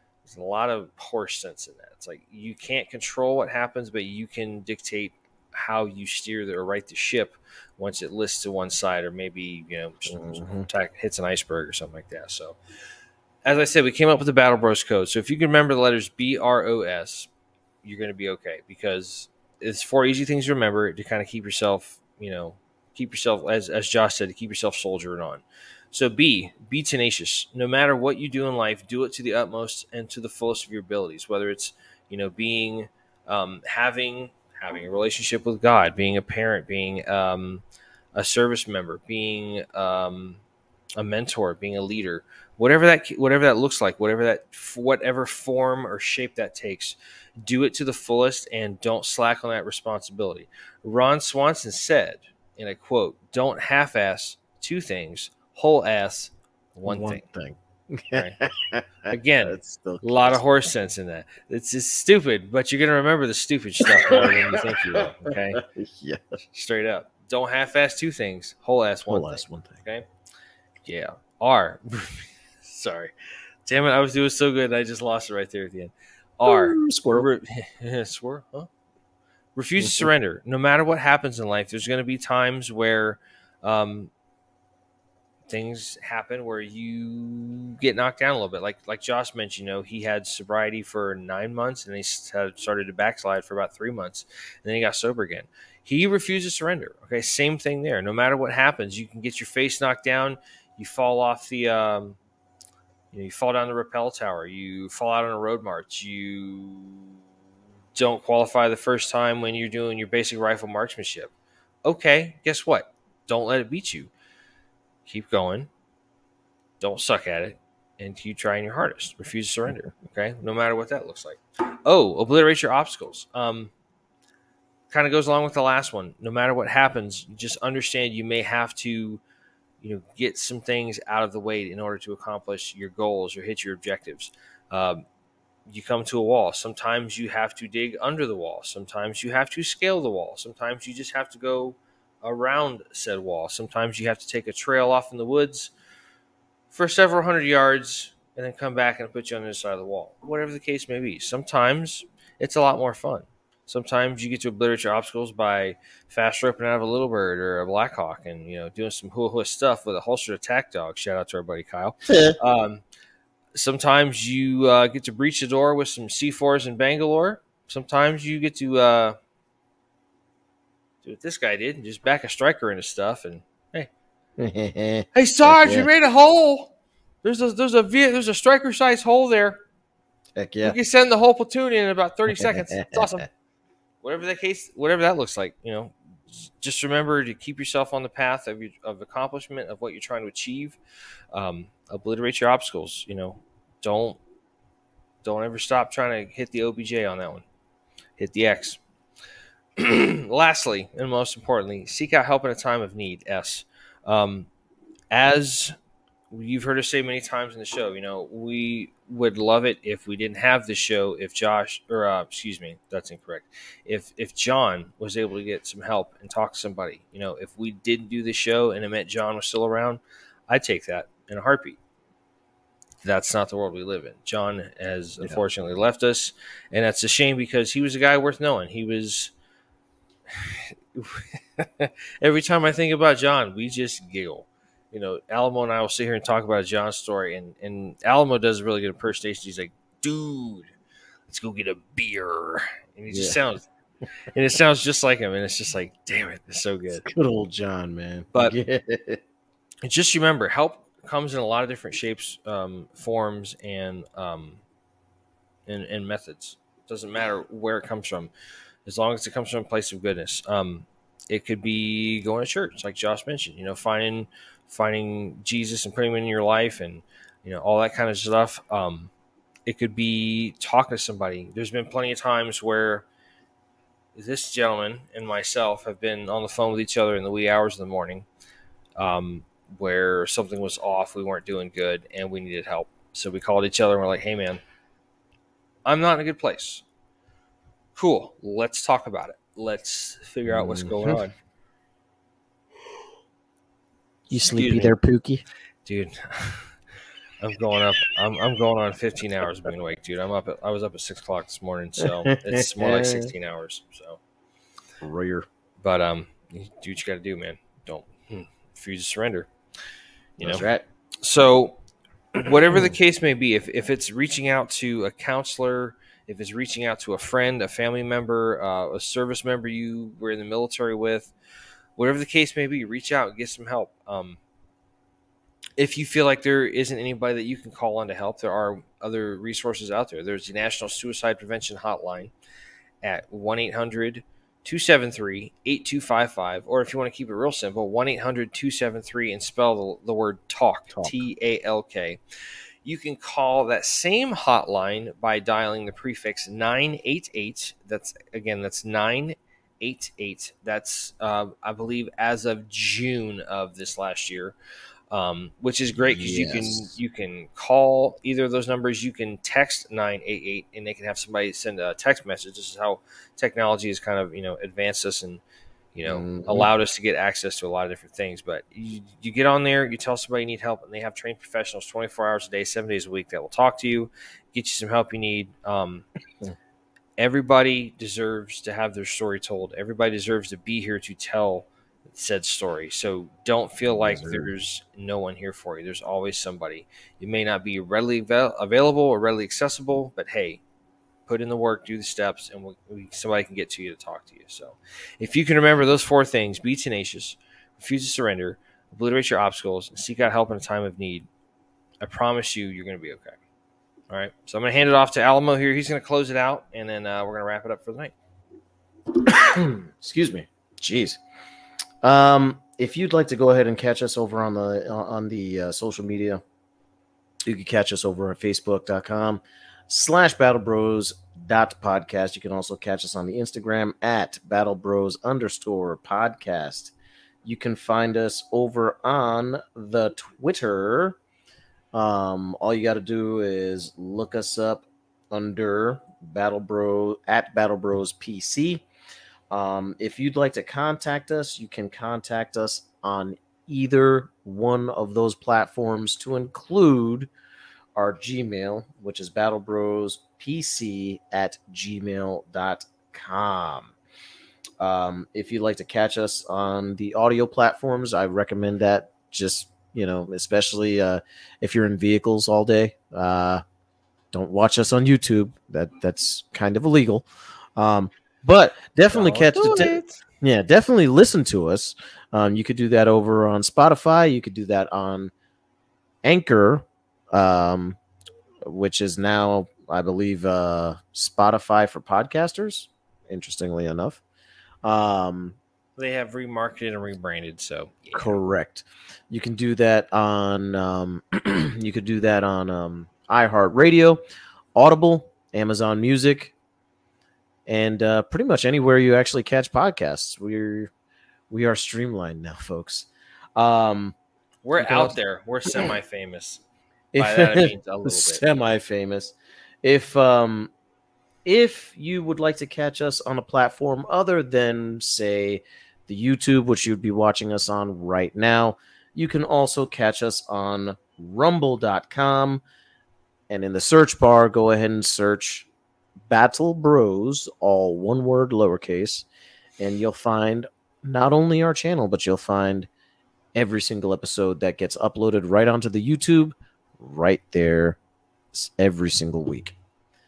there's a lot of horse sense in that. It's like you can't control what happens but you can dictate how you steer the, or right the ship once it lists to one side or maybe you know Mhm. attack, hits an iceberg or something like that. So as i said we came up with the battle bros code. So if you can remember the letters b-r-o-s you're going to be okay because it's four easy things to remember to kind of keep yourself you know keep yourself as, as josh said to keep yourself soldiering on so b be tenacious. No matter what you do in life do it to the utmost and to the fullest of your abilities whether it's you know being um, having having a relationship with god being a parent being um, a service member being um, a mentor being a leader whatever that whatever that looks like whatever that whatever form or shape that takes do it to the fullest and don't slack on that responsibility. Ron swanson said in a quote don't half-ass two things, whole ass one, thing. thing. Right. Again, A lot of horse sense in that. It's stupid, but you're gonna remember the stupid stuff more than you think you will. Okay, yeah. straight up. Don't half-ass two things. Whole ass one Whole thing. ass one thing. Okay. Yeah. R. Sorry. Damn it! I was doing so good, I just lost it right there at the end. R. Squirrel. Re- swear, huh? Refuse to surrender. No matter what happens in life, there's going to be times where um, things happen where you get knocked down a little bit. Like like Josh mentioned, you know, he had sobriety for nine months and he started to backslide for about three months, and then he got sober again. He refused to surrender. Okay, same thing there. No matter what happens, you can get your face knocked down. You fall off the. Um, you, know, you fall down the rappel tower. You fall out on a road march. You don't qualify the first time when you're doing your basic rifle marksmanship. Okay, guess what? Don't let it beat you. Keep going. Don't suck at it. And keep trying your hardest. Refuse to surrender. Okay, no matter what that looks like. Oh, obliterate your obstacles. Um, kind of goes along with the last one. No matter what happens, just understand you may have to you know get some things out of the way in order to accomplish your goals or hit your objectives um, you come to a wall sometimes you have to dig under the wall sometimes you have to scale the wall sometimes you just have to go around said wall. Sometimes you have to take a trail off in the woods for several hundred yards and then come back and put you on the other side of the wall. Whatever the case may be. Sometimes it's a lot more fun. Sometimes you get to obliterate your obstacles by fast roping out of a little bird or a blackhawk and you know doing some hula hula stuff with a holstered attack dog. Shout out to our buddy kyle. Um, sometimes you uh, get to breach the door with some c4s in bangalore. Sometimes you get to uh, do what this guy did and just back a Stryker into stuff and hey hey sarge yeah. you made a hole there's a there's a there's a Stryker size hole there Heck yeah! you can send the whole platoon in in about 30 seconds it's awesome whatever the case, whatever that looks like, you know, just remember to keep yourself on the path of your, of accomplishment of what you're trying to achieve. Um, obliterate your obstacles. You know, don't don't ever stop trying to hit the OBJ on that one. Hit the X. Lastly, and most importantly, seek out help in a time of need. S. Um, as you've heard us say many times in the show, you know, we would love it if we didn't have the show if Josh or uh, excuse me, that's incorrect. If if John was able to get some help and talk to somebody, you know, if we didn't do the show and it meant John was still around, I'd take that in a heartbeat. That's not the world we live in. John has Yeah. unfortunately left us, and that's a shame because he was a guy worth knowing. He was. Every time I think about John, we just giggle you know, Alamo and I will sit here and talk about John's story, and and Alamo does a really good impersonation. He's like, "Dude, let's go get a beer," and he just sounds, and it sounds just like him, and it's just like, damn it, it's so good. Good old John, man. But- Yeah. Just remember, help comes in a lot of different shapes, um, forms, and um, and, and methods. Doesn't matter where it comes from, as long as it comes from a place of goodness. Um, it could be going to church, like Josh mentioned. You know, finding finding Jesus and putting him in your life, and you know all that kind of stuff. Um, it could be talking to somebody. There's been plenty of times where this gentleman and myself have been on the phone with each other in the wee hours of the morning. Um, where something was off, we weren't doing good, and we needed help. So we called each other and we're like, "Hey, man, I'm not in a good place. Cool, let's talk about it. Let's figure out what's going Mhm. on, You sleepy there, Pookie? dude." I'm going up. I'm, I'm going on 15 hours of being awake, dude. I'm up. At, I was up at six o'clock this morning, so it's more like 16 hours. So, Rear. but um, you do what you got to do, man. Don't hmm, refuse to surrender. You know, That's right. So, whatever the case may be, if, if it's reaching out to a counselor, if it's reaching out to a friend, a family member, uh, a service member you were in the military with, whatever the case may be, reach out and get some help. Um, if you feel like there isn't anybody that you can call on to help, there are other resources out there. There's the National Suicide Prevention Hotline at 1 800 273 8255. Or if you want to keep it real simple, 1 800 273 and spell the, the word talk, Talk. T A L K. You can call that same hotline by dialing the prefix 988. That's again, that's 988 988. That's, uh, I believe, as of June of this last year. Um, which is great because Yes. you can you can call either of those numbers. You can text nine eight eight, and they can have somebody send a text message. This is how technology has kind of you know advanced us and you know Mhm. allowed us to get access to a lot of different things. But you, you get on there, you tell somebody you need help, and they have trained professionals twenty four hours a day, seven days a week that will talk to you, get you some help you need. Um, everybody deserves to have their story told. Everybody deserves to be here to tell said story. So don't feel like there's no one here for you. There's always somebody. It may not be readily avail- available or readily accessible, but hey, put in the work, do the steps, and we, we, somebody can get to you to talk to you. So if you can remember those four things be tenacious, refuse to surrender, obliterate your obstacles, and seek out help in a time of need, I promise you, you're going to be okay. All right. So I'm going to hand it off to Alamo here. He's going to close it out, and then uh, we're going to wrap it up for the night. Excuse me. Jeez. Um, if you'd like to go ahead and catch us over on the on the uh, social media, you can catch us over at facebook.com slash battle bros dot podcast. You can also catch us on the Instagram at battle bros underscore podcast. You can find us over on the Twitter. Um, all you got to do is look us up under Battle Bro at Battle Bros PC. Um, if you'd like to contact us, you can contact us on either one of those platforms to include our Gmail, which is battlebrospc at gmail.com. Um, if you'd like to catch us on the audio platforms, I recommend that just, you know, especially uh, if you're in vehicles all day. Uh, don't watch us on YouTube. That that's kind of illegal. Um, but definitely catch the de- yeah, definitely listen to us. Um, you could do that over on Spotify. You could do that on Anchor, um, which is now, I believe, uh, Spotify for podcasters. Interestingly enough, um, They have remarketed and rebranded. So yeah. correct. You can do that on. Um, you could do that on um, iHeartRadio, Audible, Amazon Music, and uh, pretty much anywhere you actually catch podcasts. We're we are streamlined now, folks. Um, we're out also- there. We're semi-famous. By that I mean a little bit. semi-famous. If um, if you would like to catch us on a platform other than say the YouTube, which you'd be watching us on right now, you can also catch us on Rumble.com, and in the search bar, go ahead and search Battle Bros, all one word, lowercase, and you'll find not only our channel, but you'll find every single episode that gets uploaded right onto the YouTube right there every single week.